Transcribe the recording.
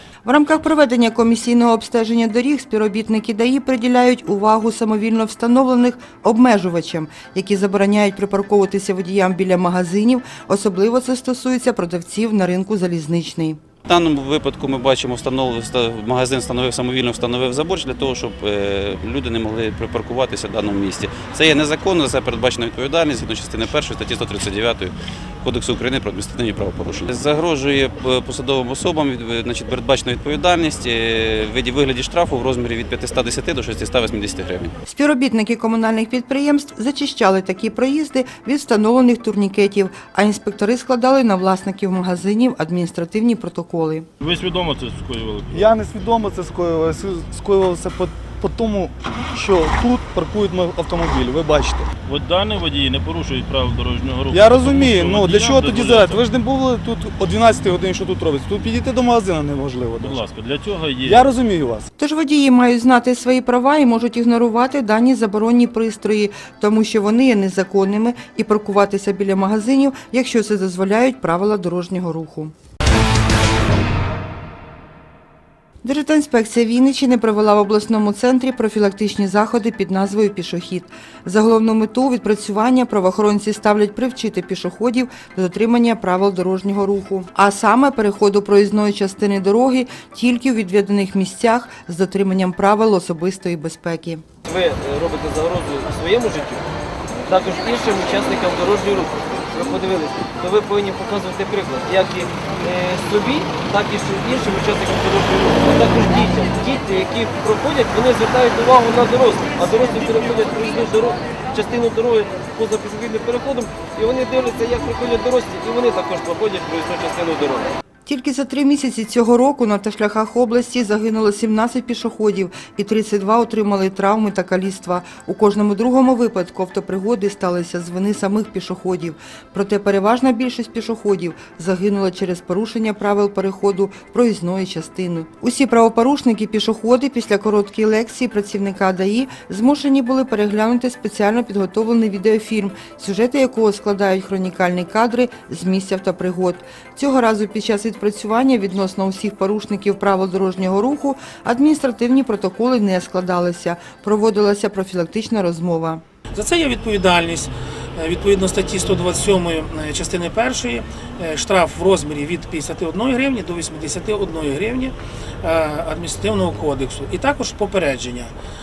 В рамках проведення комісійного обстеження доріг співробітники ДАІ приділяють увагу самовільно встановлених обмежувачам, які забороняють припарковуватися водіям біля магазинів. Особливо це стосується продавців на ринку залізничний. В даному випадку ми бачимо, встановив магазин встановив самовільно встановив забор для того, щоб е, люди не могли припаркуватися в даному місці. Це є незаконно, це передбачена відповідальність згідно частини 1 статті 139 Кодексу України про адміністративні правопорушення. Загрожує е, посадовим особам е, значить, передбачена відповідальність е, в виді вигляді штрафу в розмірі від 510 до 680 гривень. Співробітники комунальних підприємств зачищали такі проїзди від встановлених турнікетів, а інспектори складали на власників магазинів адміністративні протоколи. Ви свідомо це скоювали? Я несвідомо це скоював, скоював це по, по тому, що тут паркують ми автомобілі, ви бачите. От дані водії не порушують правил дорожнього руху. Я розумію, Тому ну для чого тоді зараз? Ви ж не були тут о 12 годині, що тут робиться. Тут підійти до магазину неможливо. Будь ласка, для цього є. Я розумію вас. Тож водії мають знати свої права і можуть ігнорувати дані заборонні пристрої, тому що вони є незаконними і паркуватися біля магазинів, якщо це дозволяють правила дорожнього руху. Державтоінспекція Вінниччини провела в обласному центрі профілактичні заходи під назвою Пішохід. За головну мету відпрацювання правоохоронці ставлять привчити пішоходів до дотримання правил дорожнього руху, а саме переходу проїзної частини дороги тільки у відведених місцях з дотриманням правил особистої безпеки. ви е, робите загрозу своєму життю, також іншим учасникам дорожнього руху. Ви подивилися, то ви повинні показувати приклад, як і е, собі, так і іншим учасникам дорожнього руху, а також дітям. Діти, які проходять, вони звертають увагу на дорослих, а дорослі переходять дорогу, частину дороги поза пішохідним переходом, і вони дивляться, як проходять дорослі, і вони також проходять проїзну частину дороги. Тільки за три місяці цього року на автошляхах області загинуло 17 пішоходів і 32 отримали травми та каліцтва. У кожному другому випадку автопригоди сталися з вини самих пішоходів. Проте переважна більшість пішоходів загинула через порушення правил переходу проїзної частини. Усі правопорушники пішоходи після короткої лекції працівника ДАІ змушені були переглянути спеціально підготовлений відеофільм, сюжети якого складають хронікальні кадри з місць автопригод. Цього разу під час відпрацювання відносно усіх порушників правил дорожнього руху адміністративні протоколи не складалися. Проводилася профілактична розмова. За це є відповідальність. Е, Відповідно статті 127 е, частини 1 штраф в розмірі від 51 гривні до 81 гривні е, адміністративного кодексу. І також попередження.